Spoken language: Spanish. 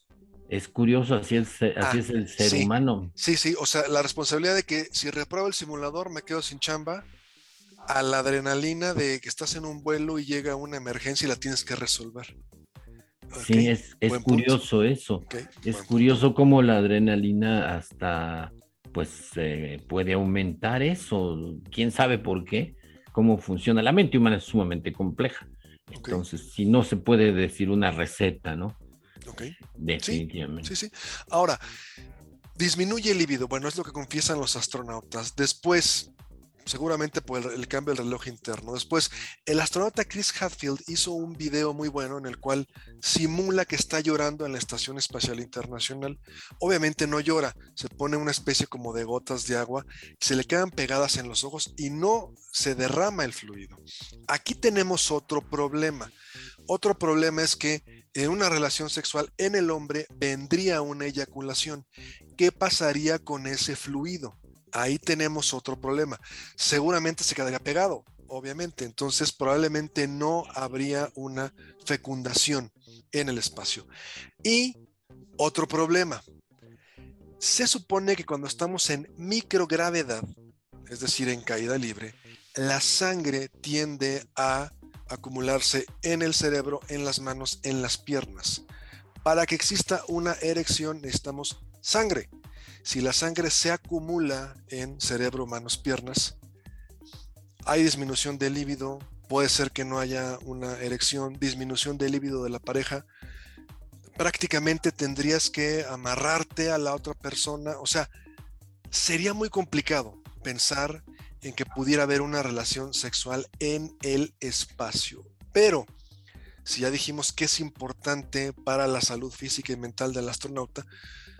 Es curioso, así es, así ah, es el ser humano. Sí, sí, o sea, la responsabilidad de que si repruebo el simulador me quedo sin chamba, a la adrenalina de que estás en un vuelo y llega una emergencia y la tienes que resolver. Sí, es, curioso eso. es curioso cómo la adrenalina hasta pues eh, puede aumentar eso. ¿Quién sabe por qué? ¿Cómo funciona? La mente humana es sumamente compleja. Entonces, si no se puede decir una receta, ¿no? Ok. Sí, sí, Ahora, disminuye el líbido. Bueno, es lo que confiesan los astronautas. Después, seguramente por el, cambio del reloj interno. Después, el astronauta Chris Hadfield hizo un video muy bueno en el cual simula que está llorando en la Estación Espacial Internacional. Obviamente no llora, se pone una especie como de gotas de agua, se le quedan pegadas en los ojos y no se derrama el fluido. Aquí tenemos otro problema. Otro problema es que en una relación sexual en el hombre vendría una eyaculación. ¿Qué pasaría con ese fluido? Ahí tenemos otro problema. Seguramente se quedaría pegado, obviamente. Entonces probablemente no habría una fecundación en el espacio. Y otro problema. Se supone que cuando estamos en microgravedad, es decir, en caída libre, la sangre tiende a acumularse en el cerebro, en las manos, en las piernas. Para que exista una erección necesitamos sangre. Si la sangre se acumula en cerebro, manos, piernas, hay disminución del líbido, puede ser que no haya una erección, disminución del líbido de la pareja. Prácticamente tendrías que amarrarte a la otra persona, o sea, sería muy complicado pensar en que pudiera haber una relación sexual en el espacio. Pero si ya dijimos que es importante para la salud física y mental del astronauta,